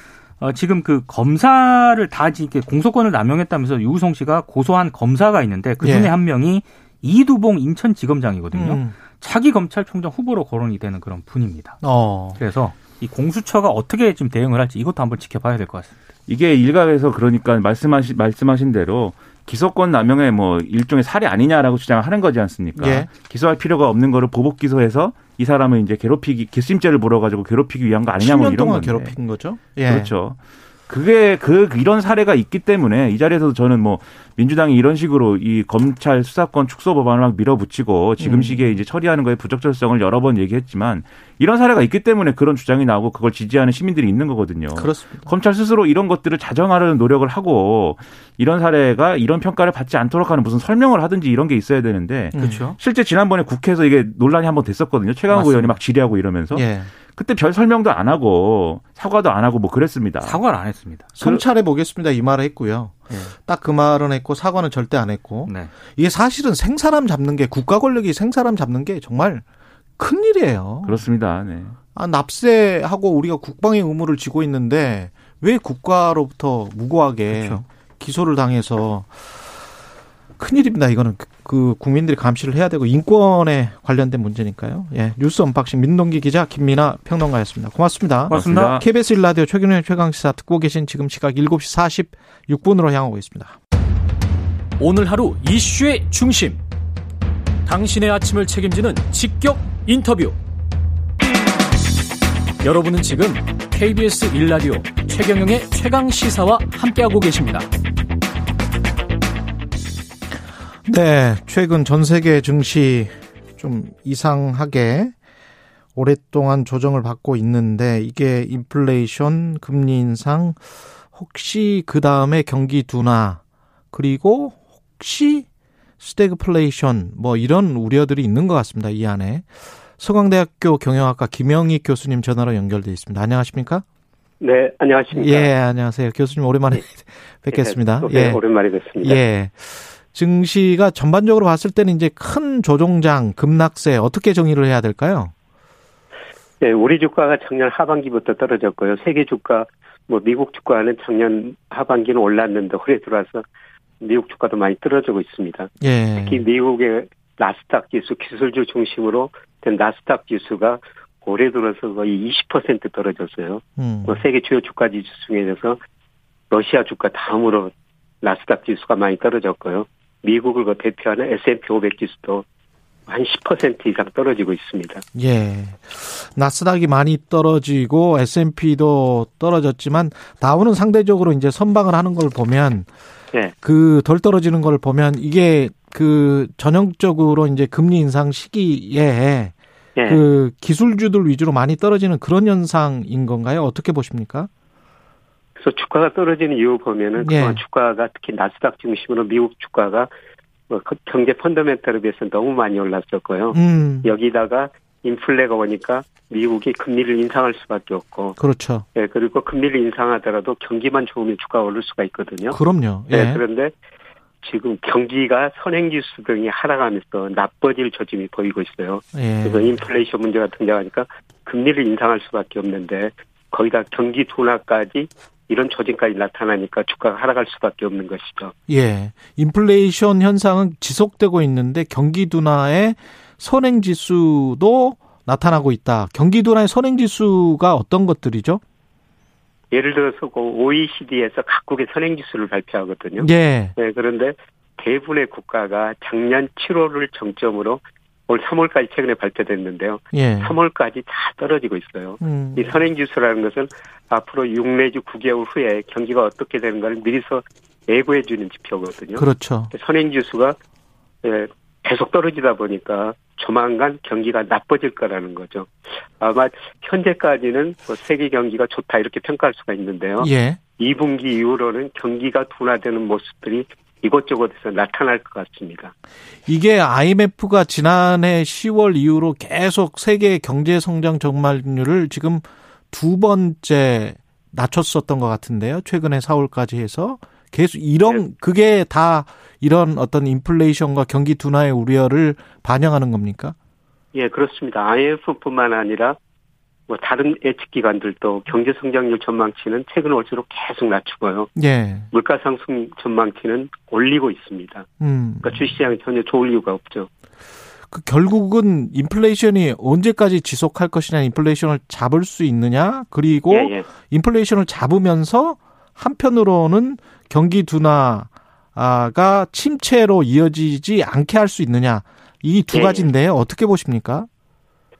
어, 지금 그 검사를 다 이렇게 공소권을 남용했다면서 유우성 씨가 고소한 검사가 있는데 그 중에 예. 한 명이 이두봉 인천지검장이거든요. 음. 차기 검찰총장 후보로 거론이 되는 그런 분입니다. 어. 그래서 이 공수처가 어떻게 지금 대응을 할지 이것도 한번 지켜봐야 될 것 같습니다. 이게 일각에서 그러니까 말씀하신 말씀하신 대로 기소권 남용의 뭐 일종의 사례 아니냐라고 주장을 하는 거지 않습니까? 예. 기소할 필요가 없는 거를 보복 기소해서 이 사람을 이제 괴롭히기 기심죄를 물어가지고 괴롭히기 위한 거 아니냐 뭐 이런 건데. 괴롭힌 거죠. 예. 그렇죠. 그게 그 이런 사례가 있기 때문에 이 자리에서도 저는 뭐 민주당이 이런 식으로 이 검찰 수사권 축소 법안을 막 밀어붙이고 지금 음. 시기에 이제 처리하는 거에 부적절성을 여러 번 얘기했지만 이런 사례가 있기 때문에 그런 주장이 나오고 그걸 지지하는 시민들이 있는 거거든요. 그렇습니다. 검찰 스스로 이런 것들을 자정하려는 노력을 하고 이런 사례가 이런 평가를 받지 않도록 하는 무슨 설명을 하든지 이런 게 있어야 되는데 그렇죠. 실제 지난번에 국회에서 이게 논란이 한번 됐었거든요. 최강욱 의원이 막 질의하고 이러면서 예. 그때 별 설명도 안 하고 사과도 안 하고 뭐 그랬습니다. 사과를 안 했습니다. 성찰해 보겠습니다. 이 말을 했고요. 네. 딱그 말은 했고 사과는 절대 안 했고. 네. 이게 사실은 생사람 잡는 게 국가 권력이 생사람 잡는 게 정말 큰 일이에요. 그렇습니다. 네. 아, 납세하고 우리가 국방의 의무를 지고 있는데 왜 국가로부터 무고하게 그렇죠. 기소를 당해서 큰일입니다. 이거는 그, 그 국민들이 감시를 해야 되고 인권에 관련된 문제니까요. 예. 뉴스 언박싱 민동기 기자 김민아 평론가였습니다. 고맙습니다. 고맙습니다. KBS 일라디오 최경영의 최강시사 듣고 계신 지금 시각 7시 46분으로 향하고 있습니다. 오늘 하루 이슈의 중심. 당신의 아침을 책임지는 직격 인터뷰. 여러분은 지금 KBS 일라디오 최경영의 최강 시사와 함께하고 계십니다. 네, 최근 전 세계 증시 좀 이상하게 오랫동안 조정을 받고 있는데 이게 인플레이션, 금리 인상, 혹시 그 다음에 경기 둔화 그리고 혹시 스태그플레이션 뭐 이런 우려들이 있는 것 같습니다. 이 안에 서강대학교 경영학과 김영희 교수님 전화로 연결돼 있습니다. 안녕하십니까? 네, 안녕하십니까? 예, 안녕하세요. 교수님 오랜만에 뵙겠습니다. 네, 예, 오랜만에 뵙습니다. 예. 증시가 전반적으로 봤을 때는 이제 큰 조종장 급락세 어떻게 정의를 해야 될까요? 네, 우리 주가가 작년 하반기부터 떨어졌고요. 세계 주가, 뭐 미국 주가는 작년 하반기는 올랐는데 올해 들어와서 미국 주가도 많이 떨어지고 있습니다. 예. 특히 미국의 나스닥 지수 기술주 중심으로 된 나스닥 지수가 올해 들어서 거의 20% 떨어졌어요. 음. 뭐 세계 주요 주가 지수 중에서 러시아 주가 다음으로 나스닥 지수가 많이 떨어졌고요. 미국을 그 대표하는 S&P 500 지수도 한 10% 이상 떨어지고 있습니다. 예. 나스닥이 많이 떨어지고 S&P도 떨어졌지만 다우는 상대적으로 이제 선방을 하는 걸 보면 예. 그덜 떨어지는 걸 보면 이게 그 전형적으로 이제 금리 인상 시기에 예. 그 기술주들 위주로 많이 떨어지는 그런 현상인 건가요? 어떻게 보십니까? 그래서 주가가 떨어지는 이유 보면은 예. 그동안 주가가 특히 나스닥 중심으로 미국 주가가 뭐그 경제 펀더멘털에 비해서 너무 많이 올랐었고요. 음. 여기다가 인플레가 오니까 미국이 금리를 인상할 수밖에 없고. 그렇죠. 예, 그리고 금리를 인상하더라도 경기만 좋으면 주가가 오를 수가 있거든요. 그럼요. 예. 예 그런데 지금 경기가 선행지수 등이 하락하면서 나빠질 조짐이 보이고 있어요. 예. 그래서 인플레이션 문제가 등장하니까 금리를 인상할 수밖에 없는데 거기다 경기 둔화까지 이런 조짐까지 나타나니까 주가가 하락할 수밖에 없는 것이죠. 예. 인플레이션 현상은 지속되고 있는데 경기 둔화의 선행 지수도 나타나고 있다. 경기 둔화의 선행 지수가 어떤 것들이죠? 예를 들어서 그 OECD에서 각국의 선행 지수를 발표하거든요. 예. 네, 그런데 대부분의 국가가 작년 7월을 정점으로 올 3월까지 최근에 발표됐는데요. 예. 3월까지 다 떨어지고 있어요. 음. 이 선행지수라는 것은 앞으로 6 내지 9개월 후에 경기가 어떻게 되는가를 미리서 예고해 주는 지표거든요. 그렇죠. 선행지수가 예, 계속 떨어지다 보니까 조만간 경기가 나빠질 거라는 거죠. 아마 현재까지는 뭐 세계 경기가 좋다 이렇게 평가할 수가 있는데요. 예. 2분기 이후로는 경기가 둔화되는 모습들이 이곳저곳에서 나타날 것 같습니다. 이게 IMF가 지난해 10월 이후로 계속 세계 경제 성장 전망률을 지금 두 번째 낮췄었던 것 같은데요. 최근에 4월까지 해서 계속 이런 네. 그게 다 이런 어떤 인플레이션과 경기 둔화의 우려를 반영하는 겁니까? 예, 그렇습니다. IMF뿐만 아니라 뭐 다른 예측 기관들도 경제 성장률 전망치는 최근 올수록 계속 낮추고요. 예. 물가 상승 전망치는 올리고 있습니다. 음. 그러니까 주시장이 전혀 좋을 이유가 없죠. 그 결국은 인플레이션이 언제까지 지속할 것이냐, 인플레이션을 잡을 수 있느냐, 그리고 예, 예. 인플레이션을 잡으면서 한편으로는 경기 둔화가 침체로 이어지지 않게 할 수 있느냐, 이두 예, 예. 가지인데요. 어떻게 보십니까?